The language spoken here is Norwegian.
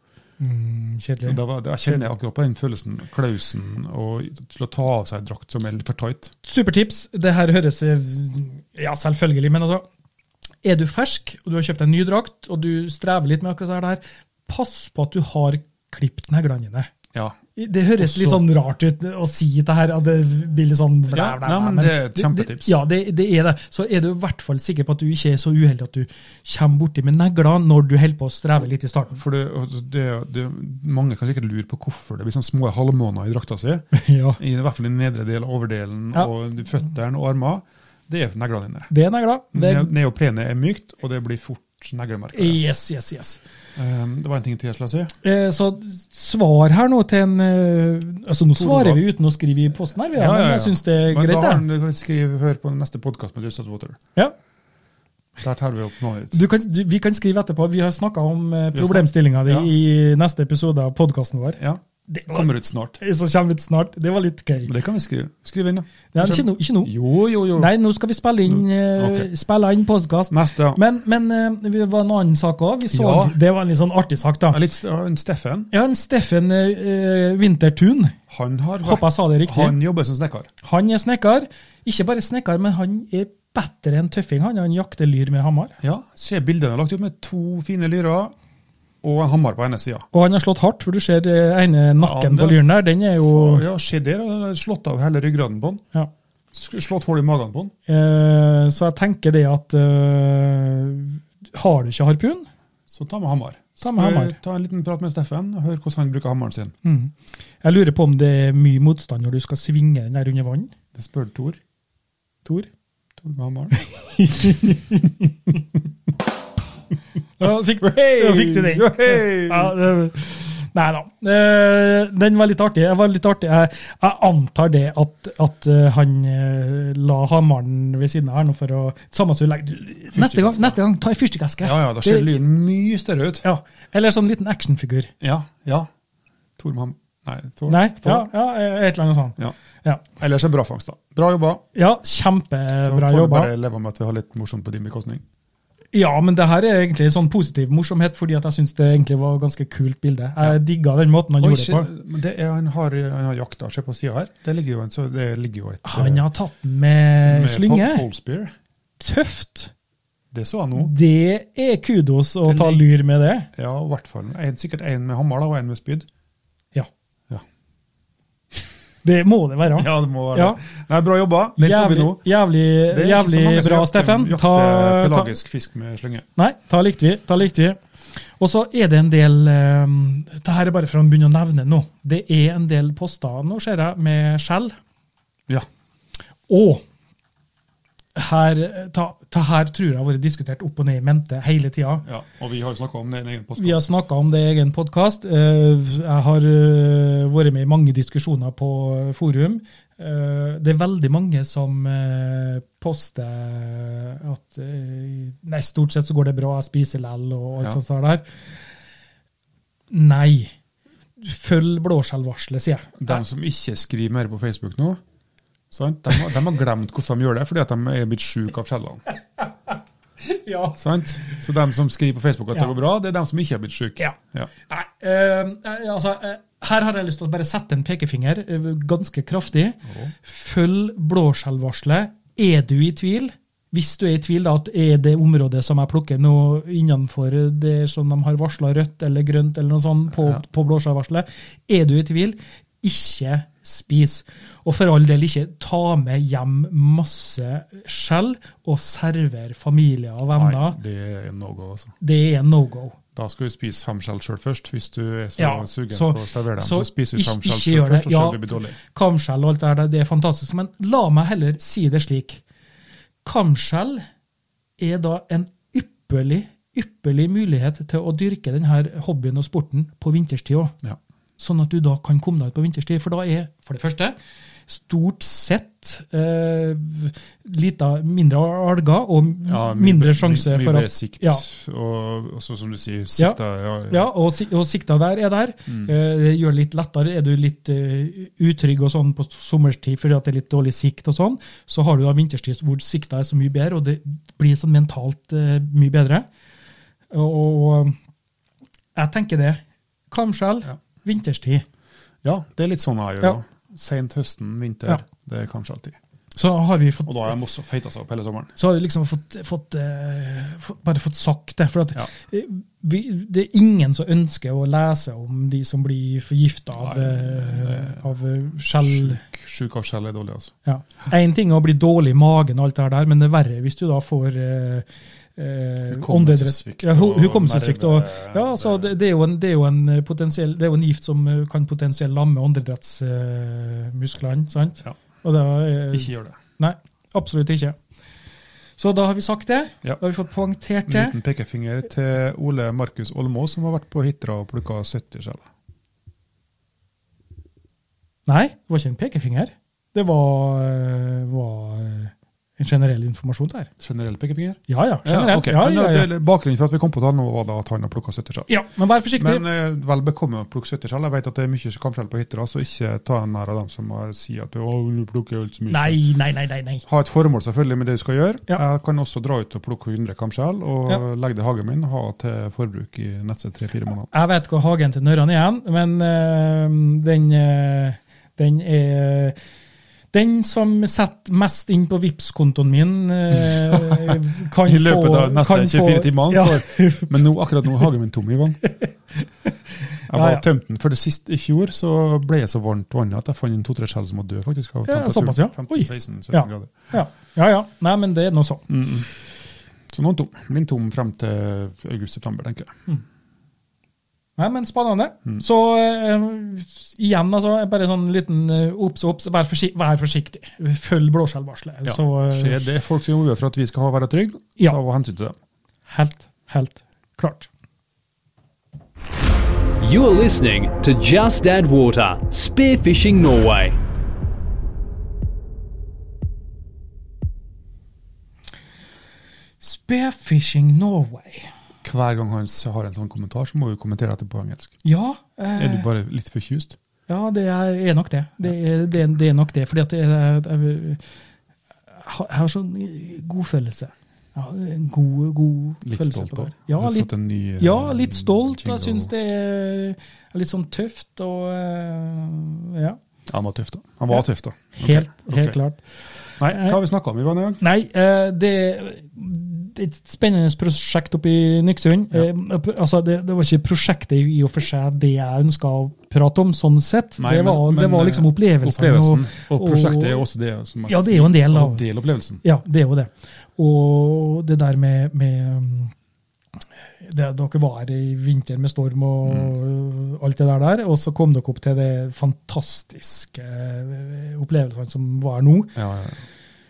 Mm, Så kjedelig. da var, jeg kjenner akkurat på den følelsen, klausen, og til å ta av seg en drakt som er litt for tight. Supertips. Det her høres eh, Ja, selvfølgelig, men altså Er du fersk, og du har kjøpt deg en ny drakt, og du strever litt med akkurat det her, der, pass på at du har klippet neglene dine. Ja, Det høres Også- litt sånn rart ut å si det her, at det blir litt sånn blæ, Ja, blæ, nei, blæ, men det er et Det, kjempetips. ja, det, det er det. Så er du i hvert fall sikker på at du ikke er så uheldig at du kommer borti med neglene når du holder på å streve litt i starten. for det, og det, det, mange kan sikkert lure på hvorfor det blir sånn små halvmåneder i drakta si. ja, I hvert fall i den nedre delen, overdelen, Ja. og føttene og armene. Det er neglene dine. det er negler. Det, Ne- Neoprenet er mykt, og det blir fort neglemerker. yes, yes, yes. Um, det var en ting til jeg skulle si. Eh, Så svar her nå til en eh, Altså, nå Tore svarer Dahl. vi uten å skrive i posten her, vi, ja, men jeg syns det er Men greit. da har Ja. han- du kan skrive, hør på neste podkast med Justin Water. Ja. Der tar vi opp noe ut. Du kan, du, vi kan skrive etterpå. Vi har snakka om eh, Vi har problemstillinga di snakket- i neste episode av podkasten vår. Ja, Det var, kommer ut snart. som kommer ut snart. Det var litt gøy. Men det kan vi skrive. Skriv inn, da. Nei, ikke nå. Ikke nå. Jo, jo, jo. Nei, nå skal vi spille inn, eh, Ok. spille inn podkast. Neste. ja. Men, men eh, det var en annen sak òg. Ja. Det var en litt sånn artig sak, da. Ja, litt, ja, en Steffen Ja, en Steffen eh, Wintertun. han har Håper jeg sa det riktig. Han jobber som snekker. Han er snekker. Ikke bare snekker, men han er bedre enn tøffing. Han, han jakter lyr med hammer. Ja, Se bildet han har lagt ut med to fine lyrer og en hammer på ene sida. Og han har slått hardt, for du ser eh, ene nakken Ja, det- på lyren der. Den er jo Ja, se der. Han har slått av hele ryggraden på han. ja. Sk- Slått hull i magen på han. Eh, Så jeg tenker det at eh, Har du ikke harpun? Så ta med hammer. Ta med Spør- hammer. ta en liten prat med Steffen og hør hvordan han bruker hammeren sin. Mm. Jeg lurer på om det er mye motstand når du skal svinge den der under vann, Det spør Tor. Tor. Tor med hammeren. Ja, fikk, ja, fikk du den? Jo, hei! Ja, det, nei da. Eh, Den var litt artig. Jeg, var litt artig. jeg, jeg antar det at, at eh, han eh, la hammeren ved siden av her nå for å Samme som du legger du- Neste gang, neste gang ta ei fyrstikkeske. Ja, ja, da ser lyden mye større ut. Ja, Eller sånn liten actionfigur. Ja, ja. Tor med ham... Nei, Tor. Nei, ja, Tor. ja, et eller annet sånt. Ja. Ja, Ellers er det bra fangst, da. Bra jobba. ja Så kjempebra får du jobba. bare leve med at vi har litt morsomt på din bekostning. Ja, men det her er egentlig sånn positiv morsomhet, fordi at jeg syns det egentlig var ganske kult bilde. Jeg digga den måten han Oi, gjorde det på. se- men det er, han har, han har jakta, se på sida her. Det ligger jo, en, så det ligger jo et Ah, Han eh, har tatt den med, med slynge. pol- pole spear. Tøft. Det så jeg nå. Mm. Det er kudos å Den ta lig- lyr med det. Ja, i hvert fall. En- Sikkert én med hammer da, og én med spyd. Ja. Ja. Det må det være. Ja, det må være Ja. det. Nei, bra jobba. Den så vi Jævlig, nå. jævlig, Det er ikke så jævlig mange som bra, jakter- Steffen. jakter Ta, ta, pelagisk fisk med slynge. Nei, ta likte vi. ta likte vi. Og så er det en del eh, Dette her er bare for å begynne å nevne nå. Det er en del poster nå, ser jeg, med skjell. Ja. Og her, ta, ta her tror jeg har vært diskutert opp og ned i mente hele tida. ja. Og vi har jo snakka om det i en egen post. Vi har snakka om det i egen podkast. Jeg har eh, vært med i mange diskusjoner på forum. Eh, Det er veldig mange som eh, poster at eh, Nei, stort sett så går det bra, jeg spiser lell og alt Ja. sånt der. Nei. Følg blåskjellvarselet, sier jeg. De som ikke skriver mer på Facebook nå, sant? De, har, de har glemt hvordan de gjør det, fordi at de er blitt sjuke av skjellene. Ja. Sant? Så de som skriver på Facebook at Ja. det går bra, det er de som ikke har blitt sjuke. Ja. Nei, eh, altså, eh, her har jeg lyst til å bare sette en pekefinger eh, ganske kraftig. Følg blåskjellvarselet. Er du i tvil? Hvis du er i tvil, da, at er det området som jeg plukker nå innenfor det som de har varsla rødt eller grønt eller noe sånt på, Ja. på blåskjellvarselet, er du i tvil, ikke spis. Og for all del, ikke ta med hjem masse skjell og server familier og Nei, venner. det er no go, altså. Det er no go. Da skal du spise fem skjell sjøl først, hvis du er så Ja, sugen så- på å servere dem. Så, så spiser du ikke- fem skjell ikke sjøl gjør det. først, og så Ja. blir det dårlig. Kamskjell og alt det der, det er fantastisk. Men la meg heller si det slik. Kamskjell er da en ypperlig, ypperlig mulighet til å dyrke denne hobbyen og sporten på vinterstid òg. Ja. Sånn at du da kan komme deg ut på vinterstid. For da er, for det første, stort sett eh, lita, mindre alger og Ja, mye- mindre mye- sjanse mye for bedre at sikt, ja. og, og sånn som du sier, Ja. sikta ja, Ja, og, si- og sikta der er der. Mm. Eh, Det gjør det litt lettere. Er du litt eh, utrygg og sånn på sommerstid fordi at det er litt dårlig sikt, og sånn, så har du da vinterstid hvor sikta er så mye bedre, og det blir sånn mentalt eh, mye bedre. Og, og jeg tenker det. Kamskjell, Ja. vinterstid. Ja, det er litt sånn jeg gjør. Ja. da. Sent høsten, vinter. Ja. Det er kanskje alltid. Så har vi fått Og da har de også feita seg opp hele sommeren. så har vi liksom fått, fått, eh, fått bare fått sagt det. For at Ja. eh, vi, det er ingen som ønsker å lese om de som blir forgifta av, Nei, eh, av eh, skjell. Sjuk, sjuk av skjell er dårlig, altså. Ja. Én ting er å bli dårlig i magen, og alt det her der, men det er verre hvis du da får eh, eh, Hukommelsessvikt åndedrett- ja, og hu- Hukommelsessvikt. Og, ja, altså, nerve- det, det, er jo en, det er jo en eh, potensiell Det er jo en gift som eh, kan potensielt lamme åndedrettsmusklene, sant? Ja. Og da, eh, Ikke gjør det. Nei, absolutt ikke. Så da har vi sagt det. Ja. Da har vi fått poengtert En det. liten pekefinger til Ole Markus Olmås, som har vært på Hitra og plukka 70 skjell. Nei, det var ikke en pekefinger. Det var, øh, var øh, en generell informasjon der. Generell pekefinger? Ja ja, generelt. ok. Ja, Men ja, det- ja, det- Bakgrunnen for at vi kom på det nå, var da at han har plukka 70 skjell. ja. Men vær forsiktig. Men eh, vel bekomme å plukke 70 skjell. Jeg vet at det er mye kamskjell på Hitra, så ikke ta en nær av dem som har, sier at du, å, du plukker alt så mye. nei, skjell». nei, nei, nei. nei. Ha et formål selvfølgelig med det du skal gjøre. Ja. Jeg kan også dra ut og plukke 100 kamskjell og Ja. legge det i hagen min, ha til forbruk i neste tre-fire måneder. Jeg vet hva hagen til Nørran er, igjen, men øh, den, øh, den er eh, den som setter mest inn på Vipps-kontoen min, øh, kan I løpet av få- neste kan få- 24 timene. Ja. For, men nå, akkurat nå er hagen min tom i gang. Jeg Ja, var ja. tømt den, for det sist i fjor så ble jeg så varmt vannet at jeg fant en to-tre skjell som var død, faktisk. Av Ja, temperaturen. såpass, ja. Oi. 15-16-17 Ja. grader. Ja, ja. ja. Nei, men det er nå sånn. Mm -mm. Så nå er den tom. Min tom frem til august-september, tenker jeg. Nei, men spennende. Mm. Så eh, igjen, altså, bare sånn liten eh, obs, obs. Vær, forsi vær forsiktig. Følg blåskjellvarselet. Ja. Så eh, Skjer det er folk som jobber for at vi skal ha være trygge, Ja. ta hensyn til det. helt, helt klart. You're listening to Just Add Water, Spearfishing Norway. Spearfishing Norway. Hver gang han s- har en sånn kommentar, så må vi kommentere dette på engelsk. Ja, eh, Er du bare litt forkjust? ja det er, er nok det. Det er, det, er, det er nok det. Fordi at det er, det er, jeg har sånn god følelse. Ja, en god, god Litt følelse. stolt på det òg? her. Ja, litt eh, Ja, litt stolt. Jeg syns det er litt sånn tøft og eh, Ja. Han var tøff, da. Han var Ja. tøff, da. Ok, Helt, helt ok. klart. Nei, hva har vi snakka om, Ivan? i gang? Nei, eh, det, det er et spennende prosjekt oppe i Nyksund. Ja. Eh, p- altså, det, det var ikke prosjektet i og for seg det jeg ønska å prate om, sånn sett. Nei, det, men- var, det men, var eh, liksom opplevelsen. Opplevelsen. Og, og- prosjektet er jo også det. Som Ja, det er jo en del en av del av opplevelsen. Ja, det er jo det. Og det der med, med um, det, at Dere var her i vinter med storm og uh, alt det der der, og så kom dere opp til det fantastiske uh, opplevelsene som var nå. Ja, ja, ja.